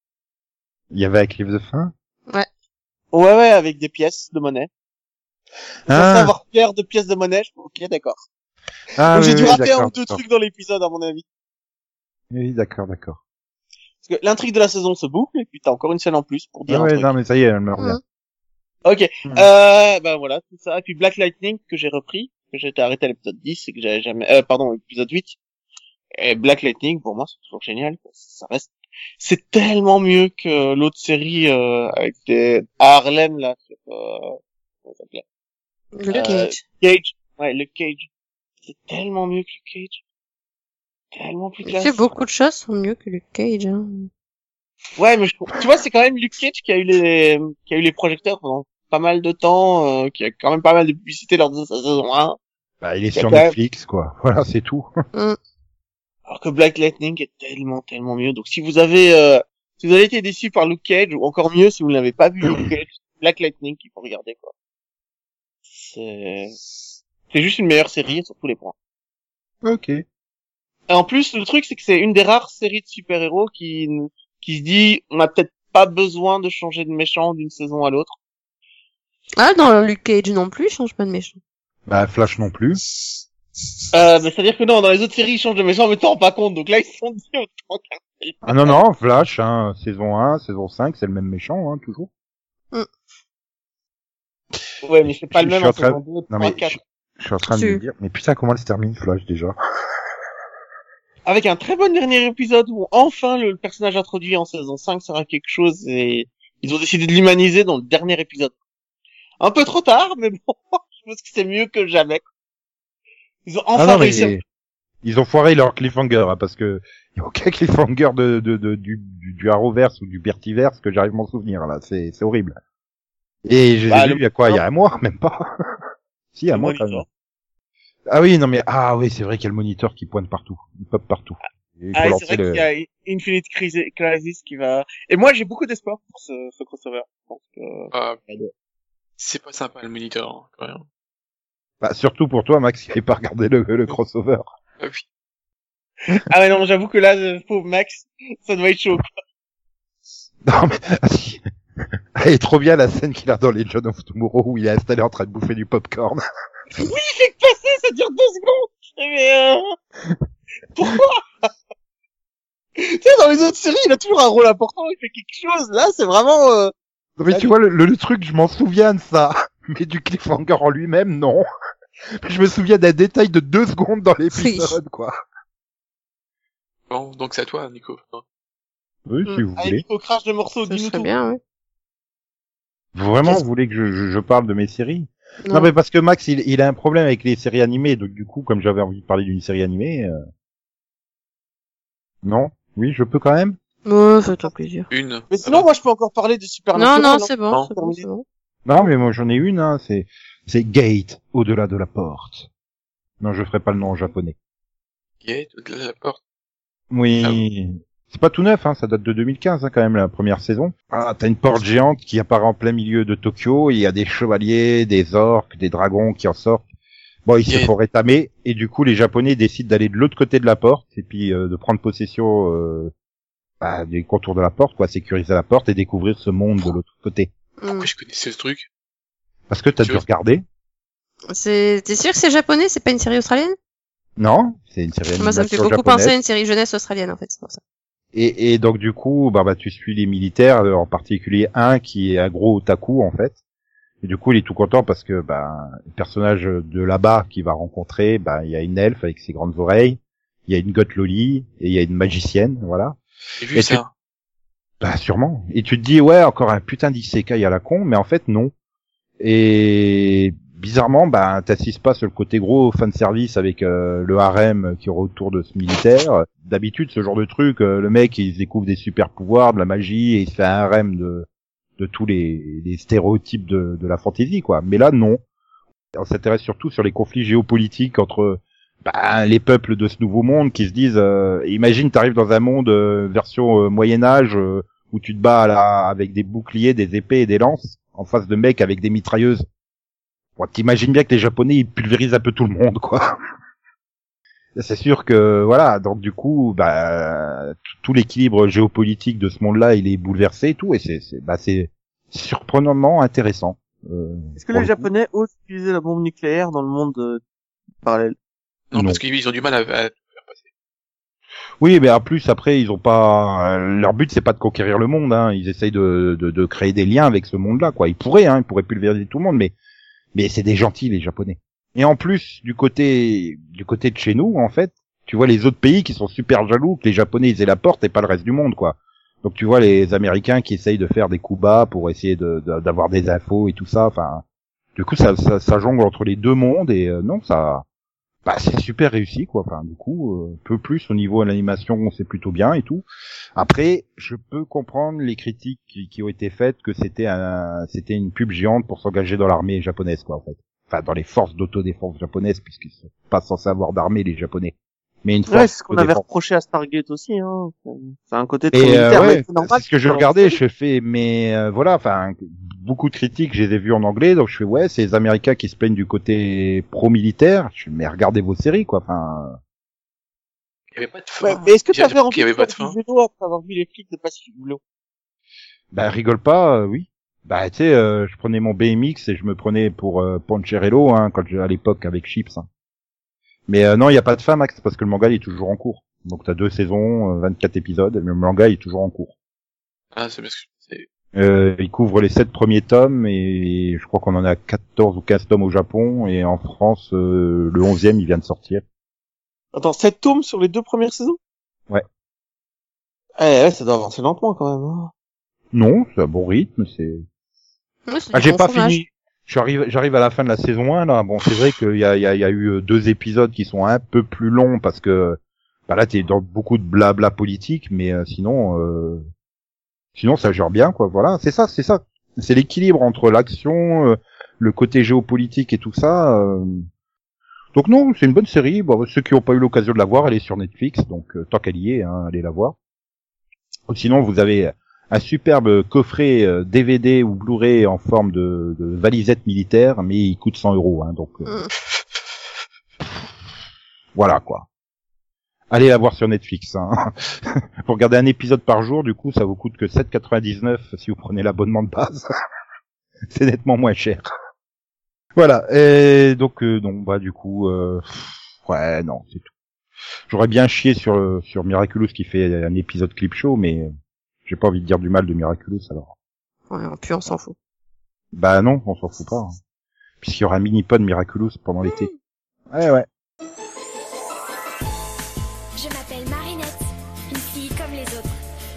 Il y avait un cliff de fin. Ouais, ouais, avec des pièces de monnaie. Sans Ah, avoir peur de pièces de monnaie, je... ok, d'accord. ah, donc j'ai oui, dû oui, rater un d'accord, ou deux d'accord. trucs dans l'épisode, à mon avis. Oui, d'accord, d'accord. Parce que l'intrigue de la saison se boucle, et puis t'as encore une scène en plus pour dire Ah un ouais, truc. non, mais ça y est, elle me revient. Ok, Mhm. euh, ben voilà, tout ça. Et puis Black Lightning, que j'ai repris, que j'étais arrêté à l'épisode 10 et que j'avais jamais... Euh, pardon, épisode 8. Et Black Lightning, pour moi, c'est toujours génial. quoi. Ça reste... C'est tellement mieux que l'autre série euh, avec des... à Harlem, là. sur, Euh... comment ça s'appelait Le Euh, Hmm. cage. Cage. Ouais, le Cage. C'est tellement mieux que le Cage. Tellement plus Tu classe. sais, beaucoup de choses sont mieux que le cage. Hein. Ouais, mais je- tu vois, c'est quand même Luke Cage qui a eu les qui a eu les projecteurs pendant pas mal de temps, euh, qui a quand même pas mal de publicité lors de sa saison 1, Bah, il est C'est sur quand même- Netflix, quoi. Voilà, c'est tout. alors que Black Lightning est tellement tellement mieux. Donc si vous avez euh, si vous avez été déçu par Luke Cage ou encore mieux si vous ne l'avez pas vu Luke Cage, c'est Black Lightning qu'il faut regarder quoi. C'est c'est juste une meilleure série sur tous les points. ok. Et en plus, le truc, c'est que c'est une des rares séries de super-héros qui, qui se dit, on n'a peut-être pas besoin de changer de méchant d'une saison à l'autre. Ah, dans le cage non plus, il change pas de méchant. Bah, Flash non plus. Euh, mais c'est-à-dire que non, dans les autres séries, ils changent de méchant, mais t'en rends pas compte. Donc là, ils se sont dit autant qu'un. Ah non, non, Flash, hein, saison 1, saison 5, c'est le même méchant, hein, toujours. Ouais, mais c'est pas le Je- je même suis en en train- saison 2, Non, 3, mais je, 4. je suis en train de Tu- me dire, mais putain, comment elle se termine, Flash, déjà? Avec un très bon dernier épisode où enfin le, le personnage introduit en saison 5 sera quelque chose et ils ont décidé de l'humaniser dans le dernier épisode. Un peu trop tard, mais bon, je pense que c'est mieux que jamais. Ils ont enfin ah non, mais réussi à ils ont foiré leur cliffhanger, hein, parce que il y a aucun cliffhanger de, de, de- du, du, du Arrowverse ou du Bertiverse que j'arrive à m'en souvenir, là. C'est, c'est horrible. Et j'ai Bah, lu le- il y a quoi? Il y a un mois, même pas. si, un Le mois, quand même. monitor. Ah oui, non, mais, ah oui, c'est vrai qu'il y a le moniteur qui pointe partout. Il pop partout. Et il faut Ah, c'est lancer vrai le- qu'il y a Infinite Crisi- Crisis qui va. Et moi, j'ai beaucoup d'espoir pour ce, ce crossover. Je pense que Ah, Allez. c'est pas sympa le moniteur, hein, quand même. Bah, surtout pour toi, Max, qui n'avait pas regardé le, le crossover. Ah oui. Ah ouais, non, j'avoue que là, euh, pauvre Max, ça doit être chaud. Non, mais, ah, si. Elle est trop bien la scène qu'il a dans les John of Tomorrow où il est installé en train de bouffer du popcorn. J'ai que passé, ça dure deux secondes. Mais euh... Pourquoi Tu sais, dans les autres séries, il a toujours un rôle important, il fait quelque chose. Là, c'est vraiment... euh, Non, mais tu vois, le, le- le truc, je m'en souviens de ça. Mais du cliffhanger en lui-même, non. Je me souviens d'un détail de deux secondes dans l'épisode, quoi. Bon, donc c'est à toi, Nico. Oui, si vous voulez. Avec au crash de morceaux, Ça dis-nous serait tout. bien, oui. Vraiment, Qu'est-ce- vous voulez que je, je- je parle de mes séries non. Non. mais parce que Max, il, il a un problème avec les séries animées, donc du coup, comme j'avais envie de parler d'une série animée... euh, Non Oui, je peux quand même Ouais, fais-toi plaisir. Une. Mais sinon, moi, je peux encore parler de Non, Supernatural. non, c'est bon, Non. c'est bon, c'est bon. Non, mais moi j'en ai une, hein, c'est c'est Gate au-delà de la porte. Non, je ferai pas le nom en japonais. Gate, au-delà de la porte. Ah Oui. C'est pas tout neuf, hein, ça date de 2015 hein, quand même la première saison. Ah, t'as une porte géante qui apparaît en plein milieu de Tokyo. Il y a des chevaliers, des orques, des dragons qui en sortent. Bon, ils se Gate. font rétamer et du coup les Japonais décident d'aller de l'autre côté de la porte et puis euh, de prendre possession euh, bah, des contours de la porte, quoi, sécuriser la porte et découvrir ce monde de l'autre côté. Hmm. Pourquoi je connaissais ce truc Parce que t'as Tu dû vois- regarder. C'est, t'es sûr que c'est japonais, c'est pas une série australienne? Non, c'est une série Moi, ça me fait d'animation beaucoup Mm, japonaise. penser à une série jeunesse australienne, en fait, c'est pour ça. Et, et donc du coup, bah, bah tu suis les militaires, euh, en particulier un qui est agro otaku en fait. Et du coup, il est tout content parce que bah, le personnage de là-bas qu'il va rencontrer, bah il y a une elfe avec ses grandes oreilles, il y a une goth loli et il y a une magicienne, voilà. J'ai vu Et ça. Bah sûrement. Et tu te dis ouais, encore un putain d'isekai à la con, mais en fait non. Et bizarrement, bah, t'assistes pas sur le côté gros fan service avec euh, le harem qui est autour de ce militaire. D'habitude, ce genre de truc, euh, le mec, il découvre des super pouvoirs, de la magie, et il se fait un harem de, de tous les, les stéréotypes de, de la fantaisie, quoi. Mais là, non. On s'intéresse surtout sur les conflits géopolitiques entre bah, les peuples de ce nouveau monde qui se disent, euh, imagine, t'arrives dans un monde euh, version euh, Moyen Âge euh, où tu te bats à la- avec des boucliers, des épées et des lances en face de mecs avec des mitrailleuses. Bon, t'imagines bien que les Japonais ils pulvérisent un peu tout le monde, quoi. C'est sûr que voilà, donc du coup, bah, t- tout l'équilibre géopolitique de ce monde-là, il est bouleversé et tout, et c'est, c'est, bah, c'est surprenamment intéressant. Euh, Est-ce que pour les le coup. Japonais osent utiliser la bombe nucléaire dans le monde euh, parallèle Non, Non. parce qu'ils ont du mal à, à- Oui, mais en plus après, ils ont pas, euh, leur but c'est pas de conquérir le monde, hein. Ils essayent de, de, de créer des liens avec ce monde-là, quoi. Ils pourraient, hein, ils pourraient pulvériser tout le monde, mais mais c'est des gentils les Japonais. Et en plus, du côté du côté de chez nous, en fait, tu vois les autres pays qui sont super jaloux que les Japonais ils aient la porte et pas le reste du monde, quoi. Donc tu vois les Américains qui essayent de faire des coups bas pour essayer de- de- d'avoir des infos et tout ça. Enfin, du coup ça, ça ça jongle entre les deux mondes et euh, non ça bah c'est super réussi quoi. Enfin du coup euh, peu plus au niveau de l'animation c'est plutôt bien et tout. Après je peux comprendre les critiques qui, qui ont été faites que c'était un c'était une pub géante pour s'engager dans l'armée japonaise quoi en fait. Enfin dans les forces d'autodéfense japonaises puisqu'ils sont pas censés avoir d'armée les japonais. Mais une force Ouais, c'est ce qu'on avait d'autodéfense. reproché à Stargate aussi. Hein. C'est un côté de Et euh, militaire, ouais, mais c'est normal. c'est ce que je Alors, regardais, je fais, mais euh, voilà, enfin, beaucoup de critiques, je les ai vues en anglais, donc je fais, ouais, c'est les Américains qui se plaignent du côté pro-militaire, je fais, mais regardez vos séries, quoi, enfin, Il y avait pas de Ouais, fin. mais est-ce que Il y a- t'avais envie il y de avait faire pas de du hein. fin. vélo après avoir vu les flics de Pacific Blue bah, rigole pas, euh, oui. Bah, tu sais, euh, je prenais mon BMX et je me prenais pour euh, Poncherello, hein, quand je- à l'époque, avec Chips. hein. Mais euh, non, il n'y a pas de fin, Max, parce que le manga, il est toujours en cours. Donc, t'as deux saisons, euh, 24 épisodes, mais le manga, il est toujours en cours. Ah, c'est parce que c'est- Euh, il couvre les sept premiers tomes et je crois qu'on en a 14 ou 15 tomes au Japon et en France euh, le 11e il vient de sortir. Attends, 7 tomes sur les deux premières saisons Ouais. Eh ouais, ça doit avancer lentement quand même. hein. Non, c'est un bon rythme, c'est Ouais, c'est Ah, du j'ai bon pas fromage. fini. J'arrive j'arrive à la fin de la saison 1 là. Bon, c'est vrai qu'il y a, il y, a, il y a eu euh, deux épisodes qui sont un peu plus longs parce que bah là t'es dans beaucoup de blabla politique mais euh, sinon euh, sinon ça gère bien quoi. Voilà, c'est ça, c'est ça. C'est l'équilibre entre l'action, euh, le côté géopolitique et tout ça. euh. Donc non, c'est une bonne série. Bon, ceux qui n'ont pas eu l'occasion de la voir, elle est sur Netflix, donc euh, tant qu'elle y est, hein, allez la voir. Sinon, vous avez un superbe coffret euh, DVD ou Blu-ray en forme de, de valisette militaire, mais il coûte 100 euros. hein, donc euh, Mm. voilà quoi. Allez la voir sur Netflix. Hein. Pour regarder un épisode par jour, du coup, ça vous coûte que 7,99 si vous prenez l'abonnement de base. C'est nettement moins cher. Voilà. Et donc, euh, non, bah du coup, euh, pff, ouais, non, c'est tout. J'aurais bien chié sur euh, sur Miraculous qui fait un épisode clip show, mais euh, j'ai pas envie de dire du mal de Miraculous alors. Ouais, on pue, on s'en fout. Bah non, on s'en fout pas. hein. Puisqu'il y aura un mini-pod Miraculous pendant l'été. Ouais, ouais. Je m'appelle Marinette, une fille comme les autres.